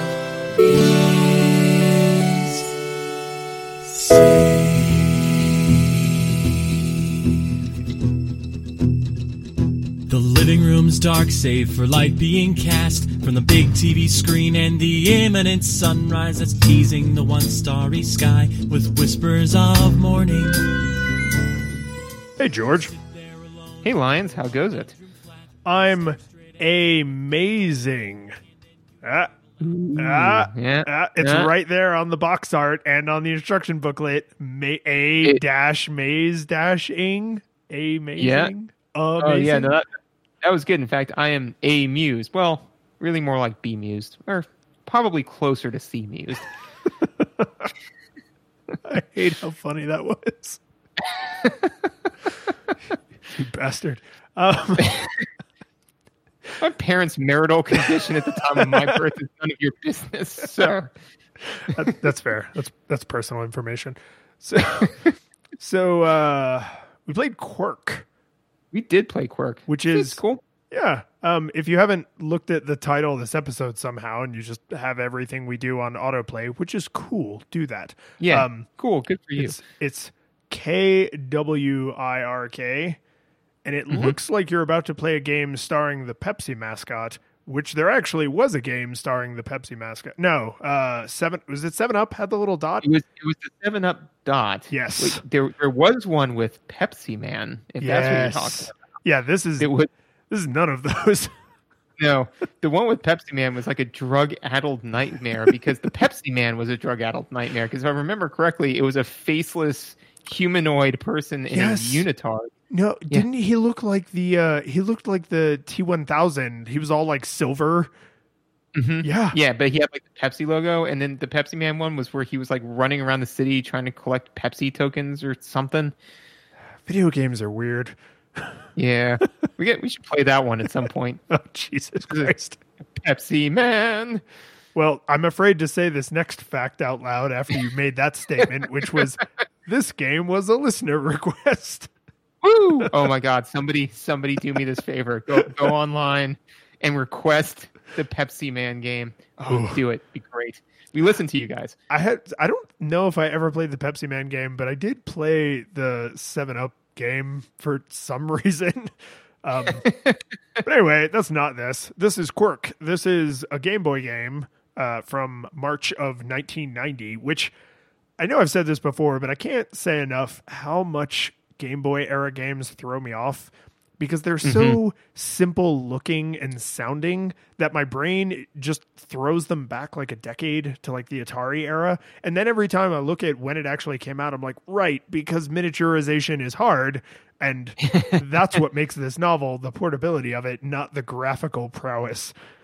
is The living room's dark, save for light being cast from the big TV screen and the imminent sunrise that's teasing the one starry sky with whispers of morning. Hey, George. Hey, Lions, how goes it? I'm amazing. Ah, ah, yeah, ah, it's yeah. right there on the box art and on the instruction booklet. A It- dash maze dash ing. Amazing. Yeah. Amazing. Oh yeah, no, that, that was good. In fact, I am a mused. Well, really more like B mused, or probably closer to C mused. I hate how funny that was. you bastard. Um, My parents' marital condition at the time of my birth is none of your business, sir. that, that's fair. That's that's personal information. So, so uh, we played Kwirk. We did play Kwirk, Which It's is- cool. Yeah. Um, if you haven't looked at the title of this episode somehow and you just have everything we do on autoplay, which is cool, do that. Yeah, Um, cool. Good for you. It's it's K W I R K, and it Mm-hmm. looks like you're about to play a game starring the Pepsi mascot, which there actually was a game starring the Pepsi mascot. No, uh, seven was it Seven Up had the little dot? It was it was the Seven Up dot. Yes. Wait, there there was one with Pepsi Man. If that's what you're Yes. talking about. Yeah, this is It was this is none of those. no, the one with Pepsi Man was like a drug-addled nightmare because the Pepsi Man was a drug-addled nightmare. Because if I remember correctly, it was a faceless humanoid person in Yes. a unitard. No, didn't he look like the uh he looked like the T one thousand. He was all like silver. Mhm. Yeah. Yeah, but he had like the Pepsi logo, and then the Pepsi Man one was where he was like running around the city trying to collect Pepsi tokens or something. Video games are weird. Yeah, we get we should play that one at some point. Oh Jesus Christ. Pepsi Man. Well, I'm afraid to say this next fact out loud after you made that statement, which was this game was a listener request. Woo! Oh my God! Somebody, somebody, do me this favor. Go, go online and request the Pepsi Man game. Oh, Ooh. do it. Be great. We listen to you guys. I had I don't know if I ever played the Pepsi Man game, but I did play the Seven Up game for some reason. Um, but anyway, that's not this. This is Kwirk. This is a Game Boy game uh, from March of 1990, which I know I've said this before, but I can't say enough how much Game Boy era games throw me off because they're so mm-hmm. simple looking and sounding that my brain just throws them back like a decade to like the Atari era. And then every time I look at when it actually came out, I'm like, right, because miniaturization is hard. And that's what makes this novel the portability of it, not the graphical prowess.